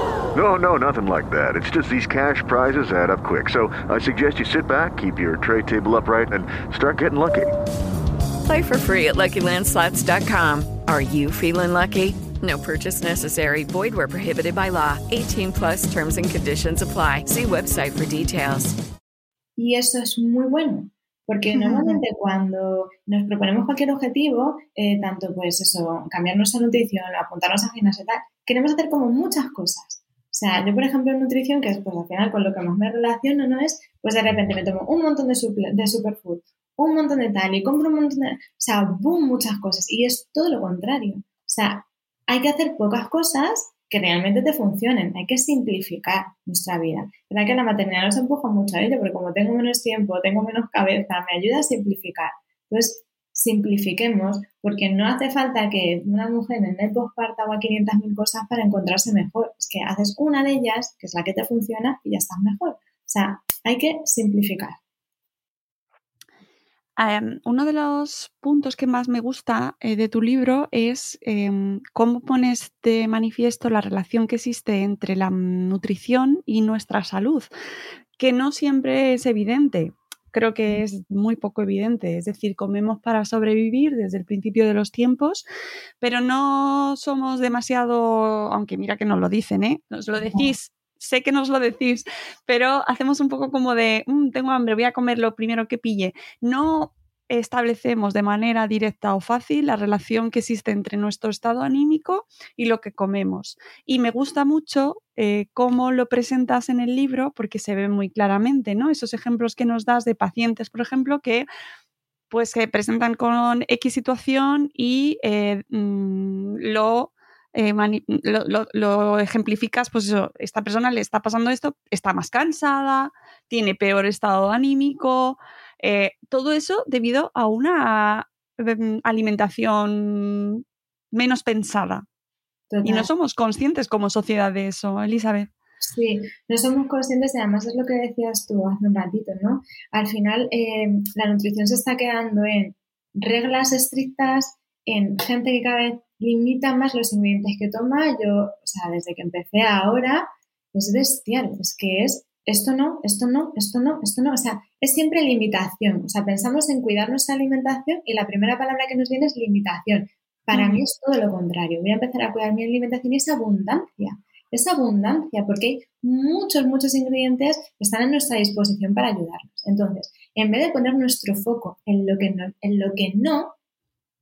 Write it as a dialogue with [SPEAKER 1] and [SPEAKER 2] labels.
[SPEAKER 1] No, no, nothing like that. It's just these cash prizes add up quick. So I suggest you sit back, keep your tray table upright, and start getting lucky.
[SPEAKER 2] Play for free at LuckyLandSlots.com. Are you feeling lucky? No purchase necessary. Void where prohibited by law. 18 plus terms and conditions apply. See website for details.
[SPEAKER 3] Y eso es muy bueno, porque normalmente cuando nos proponemos cualquier objetivo, eh, tanto pues eso, cambiar nuestra nutrición, apuntarnos a gimnasio y tal, queremos hacer como muchas cosas. O sea, yo por ejemplo en nutrición, que es pues al final con lo que más me relaciono, ¿no? Es pues de repente me tomo un montón de, de superfood, un montón de tal y compro un montón de... O sea, boom, muchas cosas. Y es todo lo contrario. O sea, hay que hacer pocas cosas que realmente te funcionen. Hay que simplificar nuestra vida. ¿Verdad que la maternidad nos empuja mucho a ello? Porque como tengo menos tiempo, tengo menos cabeza, me ayuda a simplificar. Entonces, simplifiquemos, porque no hace falta que una mujer en el posparto haga 500.000 cosas para encontrarse mejor. Es que haces una de ellas, que es la que te funciona, y ya estás mejor. O sea, hay que simplificar.
[SPEAKER 4] Um, uno de los puntos que más me gusta eh, de tu libro es eh, cómo pones de manifiesto la relación que existe entre la nutrición y nuestra salud, que no siempre es evidente. Creo que es muy poco evidente, es decir, comemos para sobrevivir desde el principio de los tiempos, pero no somos demasiado, aunque mira que nos lo dicen, ¿eh? Nos lo decís sé que nos lo decís, pero hacemos un poco como de, mmm, tengo hambre, voy a comer lo primero que pille. No establecemos de manera directa o fácil la relación que existe entre nuestro estado anímico y lo que comemos. Y me gusta mucho eh, cómo lo presentas en el libro porque se ve muy claramente, ¿no? Esos ejemplos que nos das de pacientes, por ejemplo, que pues se presentan con X situación y eh, mmm, lo eh, lo, lo, lo, ejemplificas, pues eso, esta persona le está pasando esto, está más cansada, tiene peor estado anímico, eh, todo eso debido a una eh, alimentación menos pensada. Total. Y no somos conscientes como sociedad de eso, Elizabeth.
[SPEAKER 3] Sí, no somos conscientes y además es lo que decías tú hace un ratito, ¿no? Al final eh, la nutrición se está quedando en reglas estrictas, en gente que cada vez limita más los ingredientes que toma. Yo, o sea, desde que empecé ahora, es bestial. Es que es esto no, esto no, esto no, esto no. O sea, es siempre limitación. O sea, pensamos en cuidar nuestra alimentación y la primera palabra que nos viene es limitación. Para mm. mí es todo lo contrario. Voy a empezar a cuidar mi alimentación y es abundancia. Es abundancia porque hay muchos, muchos ingredientes que están a nuestra disposición para ayudarnos. Entonces, en vez de poner nuestro foco en lo que no, en lo que no